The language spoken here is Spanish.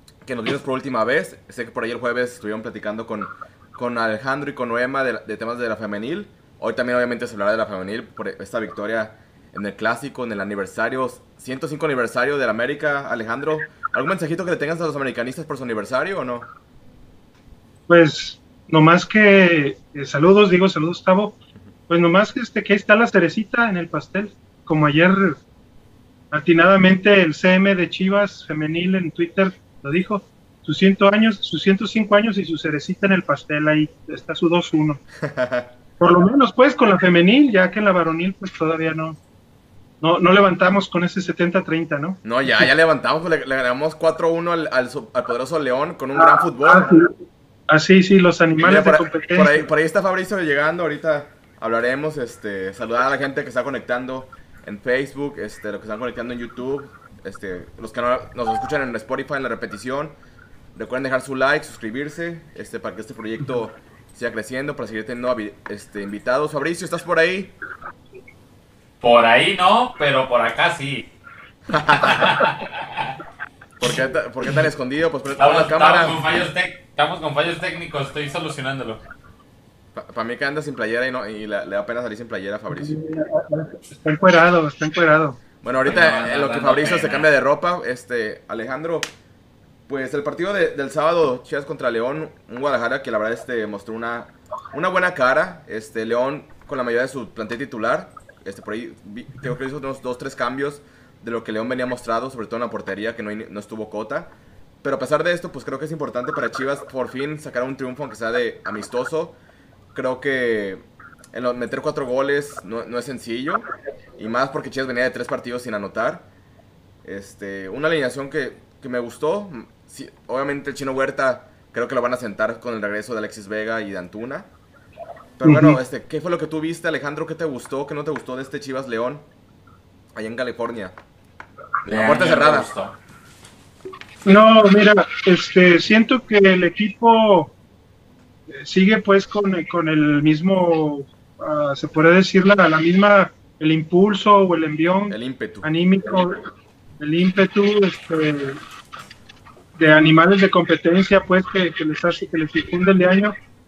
que nos vimos por última vez. Sé que por ahí el jueves estuvieron platicando con, con Alejandro y con Noema de, de temas de la femenil. Hoy también obviamente se hablará de la femenil por esta victoria en el clásico, en el aniversario, 105 aniversario del América. Alejandro, ¿algún mensajito que le tengas a los americanistas por su aniversario o no? Pues nomás que eh, saludos, digo saludos, Gustavo. Pues nomás que este que ahí está la cerecita en el pastel, como ayer atinadamente el CM de Chivas femenil en Twitter lo dijo, sus 100 años, sus 105 años y su cerecita en el pastel, ahí está su 2-1. Por lo menos pues con la femenil, ya que en la varonil pues todavía no, no, no levantamos con ese 70-30, ¿no? No, ya, ya levantamos, le, le ganamos 4-1 al, al, al, poderoso León con un gran fútbol. Ah, sí. Ah, sí, sí, los animales Mira, de por, competencia. por ahí, por ahí está Fabricio llegando, ahorita hablaremos, este, saludar a la gente que está conectando en Facebook, este, los que están conectando en YouTube, este, los que no, nos escuchan en Spotify en la repetición. Recuerden dejar su like, suscribirse, este, para que este proyecto siga creciendo, para seguir teniendo este, invitados. Fabricio, ¿estás por ahí? Por ahí no, pero por acá sí. ¿Por qué, ¿Por qué tan escondido? Pues Estamos, la cámara. con fallos estamos con fallos técnicos, estoy solucionándolo. Para mí que anda sin playera y, no, y le, le da pena salir sin playera a Fabricio. Está encuerado, está encuerado. Bueno, ahorita Bueno, en lo que Fabricio se pena. cambia de ropa, este, Alejandro, pues el partido de- del sábado, Chivas contra León, un Guadalajara que la verdad este, mostró una, una buena cara, este, León con la mayoría de su plantel titular, este, por ahí vi- creo que hizo unos dos, tres cambios de lo que León venía mostrado, sobre todo en la portería, que no, no estuvo Cota, pero a pesar de esto, pues creo que es importante para Chivas por fin sacar un triunfo, aunque sea de amistoso, creo que en lo- meter cuatro goles no, no es sencillo. Y más porque Chivas venía de tres partidos sin anotar. Este, una alineación que, que me gustó. Sí, obviamente el Chino Huerta creo que lo van a sentar con el regreso de Alexis Vega y de Antuna. Pero bueno, este, ¿qué fue lo que tú viste, Alejandro? ¿Qué te gustó? ¿Qué no te gustó de este Chivas León? Allá en California. La puerta me cerrada. No, mira, este, siento que el equipo eh, sigue pues con, con el mismo, ah, se puede decir la, la misma, el impulso o el envión El ímpetu. anímico, el ímpetu este, de animales de competencia pues que, que les hace, que les infunde el de año.